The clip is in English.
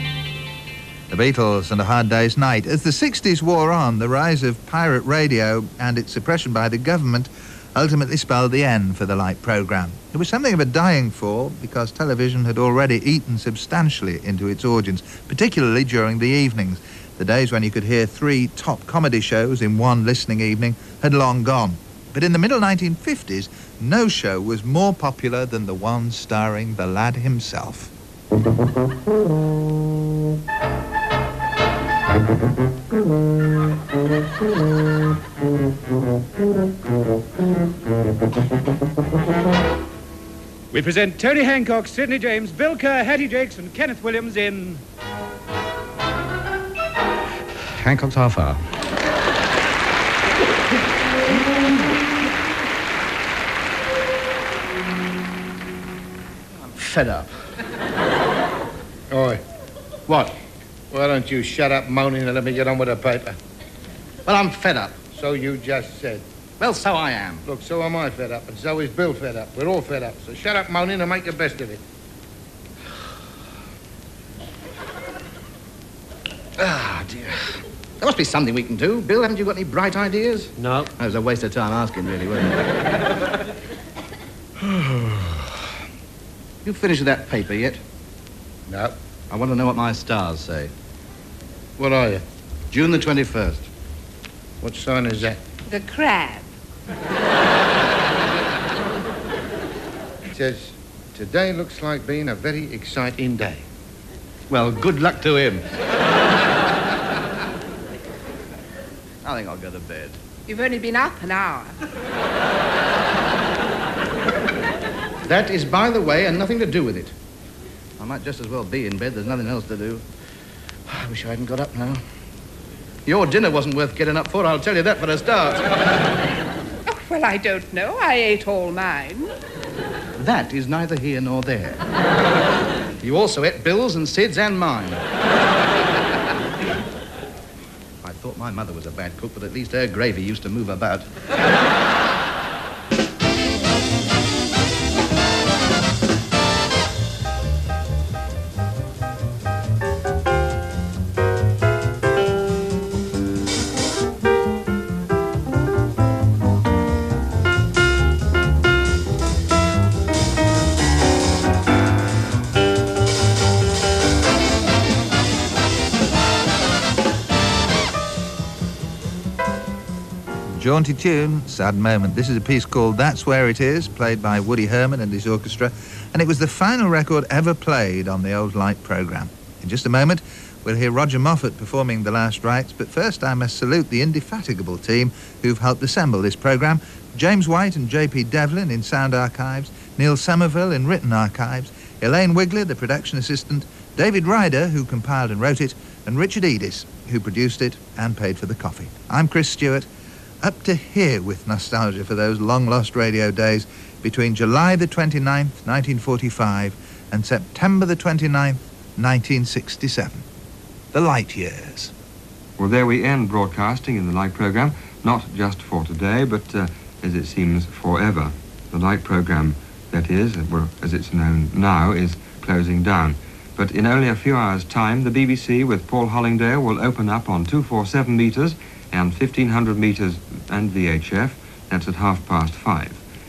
The Beatles and A Hard Day's Night. As the 60s wore on, the rise of pirate radio and its suppression by the government ultimately spelled the end for the light programme. It was something of a dying fall because television had already eaten substantially into its audience, particularly during the evenings. The days when you could hear three top comedy shows in one listening evening had long gone. But in the middle 1950s, no show was more popular than the one starring the lad himself. We present Tony Hancock, Sidney James, Bill Kerr, Hattie Jacques, and Kenneth Williams in Hancock's half hour. Fed up. Oi. What? Why don't you shut up moaning and let me get on with the paper? Well, I'm fed up. So you just said. Well, so I am. Look, so am I fed up, and so is Bill fed up. We're all fed up. So shut up moaning and make the best of it. Ah, dear. There must be something we can do. Bill, haven't you got any bright ideas? No. That was a waste of time asking, really, wasn't it? you finished with that paper yet? No. I want to know what my stars say. What are you? June the 21st. What sign is that? The crab. It says, today looks like being a very exciting day. Well, good luck to him. I think I'll go to bed. You've only been up an hour. That is by the way and nothing to do with it. I might just as well be in bed. There's nothing else to do. I wish I hadn't got up now. Your dinner wasn't worth getting up for, I'll tell you that for a start. Oh, well, I don't know. I ate all mine. That is neither here nor there. You also ate Bill's and Sid's and mine. I thought my mother was a bad cook, but at least her gravy used to move about. Jaunty tune, sad moment. This is a piece called That's Where It Is, played by Woody Herman and his orchestra, and it was the final record ever played on the Old Light programme. In just a moment, we'll hear Roger Moffat performing The Last Rites, but first I must salute the indefatigable team who've helped assemble this programme. James White and J.P. Devlin in sound archives, Neil Somerville in written archives, Elaine Wiggler, the production assistant, David Ryder, who compiled and wrote it, and Richard Edis, who produced it and paid for the coffee. I'm Chris Stuart, up to here with nostalgia for those long-lost radio days between July the 29th, 1945, and September the 29th, 1967. The light years. Well, there we end broadcasting in the Light programme, not just for today, but uh, as it seems forever. The Light programme, that is, well, as it's known now, is closing down. But in only a few hours' time, the BBC with Paul Hollingdale will open up on 247 metres and 1500 metres and VHF. That's at half past five.